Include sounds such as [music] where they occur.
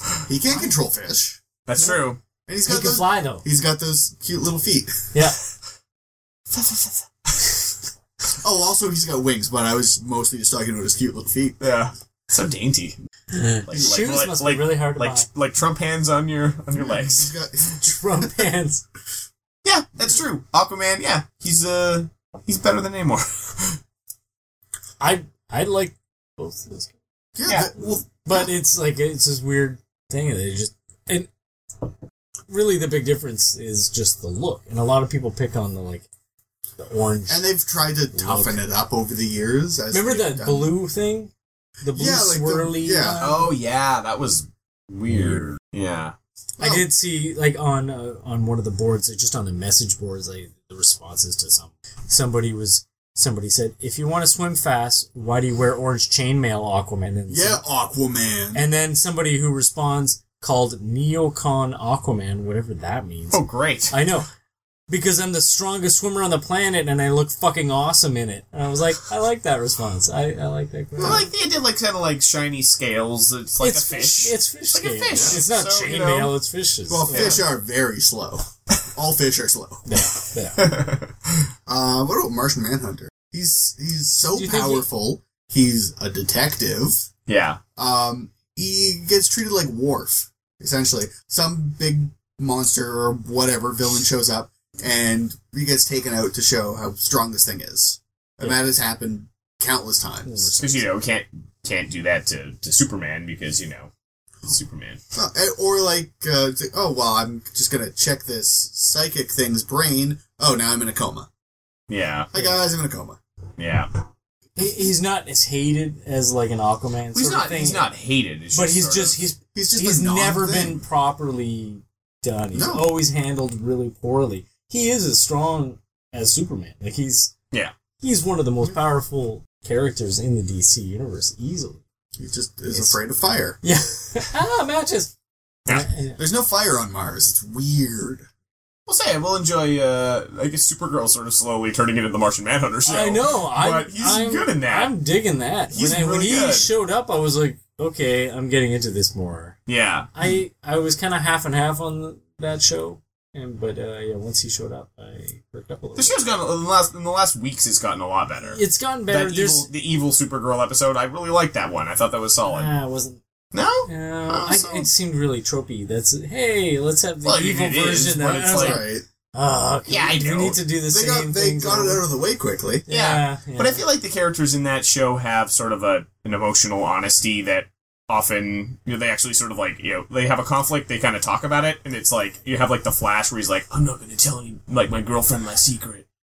he can't control fish, [laughs] That's true. and he's he got can those. fly [laughs] though. He's got those cute little feet. [laughs] Yeah. Oh, also he's got wings, but I was mostly just talking about his cute little feet. Yeah. So dainty. Like, like, Shoes like, must like, be really hard to like, buy. [laughs] like Trump hands on your on your He's legs. got Trump hands. Yeah, that's true. Aquaman. Yeah, he's uh he's better than Namor. [laughs] I I like both of those. yeah. Yeah. that- well, But it's like it's this weird thing that it just and really the big difference is just the look. And a lot of people pick on the like the orange. and they've tried to toughen it up over the years. As Remember they've done- that blue thing, the blue Yeah, like the- swirly. yeah. uh, one? Oh yeah, that was weird. Yeah. I Oh, did see like on uh, on one of the boards, like, just on the message boards, like the responses to some somebody was somebody said, "If you want to swim fast, why do you wear orange chainmail, Aquaman?" And Yeah, Aquaman. and then somebody who responds called neocon Aquaman, whatever that means. Oh great. I know. Because I'm the strongest swimmer on the planet and I look fucking awesome in it. And I was like, I like that response. I, I like that. I like the idea, like kind of like shiny scales. It's like it's a fish. It's fish. Like a scale. fish. It's not So, you chainmail, know. it's fishes. well, fish are very slow. [laughs] All fish are slow. Yeah, yeah. Uh, what about Martian Manhunter? He's he's so Do you think he- powerful. He's a detective. yeah. um, he gets treated like Worf, essentially. Some big monster or whatever villain shows up, and he gets taken out to show how strong this thing is. And that has happened countless times. Because you know we can't can't do that to, to Superman because you know it's Superman. Uh, or like, uh, it's like, oh well, I'm just gonna check this psychic thing's brain. Oh, now I'm in a coma. Yeah. Hi guys, I'm in a coma. Yeah. He, he's not as hated as like an Aquaman. he's sort not. Of thing, He's not hated. It's But he's sort just, of- he's, He's just he's a non never thing. been properly done. He's No. always handled really poorly. He is as strong as Superman. Like, he's, Yeah. he's one of the most powerful characters in the DC universe, easily. He just is afraid of fire. [laughs] Yeah. ah, matches. Yeah. There's no fire on Mars. It's weird. We'll say we'll enjoy. Uh, I guess Supergirl sort of slowly turning into the Martian Manhunter. Show. I know. I'm, but he's I'm- good in that. I'm digging that. He's when I, when really he good. showed up, I was like, okay, I'm getting into this more. Yeah. I I was kind of half and half on that show, and but uh, yeah, once he showed up, I perked up a The little. show's gotten in the last in the last weeks. It's gotten a lot better. It's gotten better. that There's evil, the evil Supergirl episode. I really liked that one. I thought that was solid. ah, it wasn't. no. Uh, I, so- it seemed really tropey. That's hey, let's have the Well, evil it is, version. but and I it's was like- like, Right. oh, okay, Yeah, I we know. need to do the They same got they thing. got it out of the way quickly. Yeah. Yeah, But I yeah. feel like the characters in that show have sort of a an emotional honesty that often you know they actually sort of like you know they have a conflict they kind of talk about it and it's like you have like the flash where he's like I'm not going to tell any like my girlfriend my secret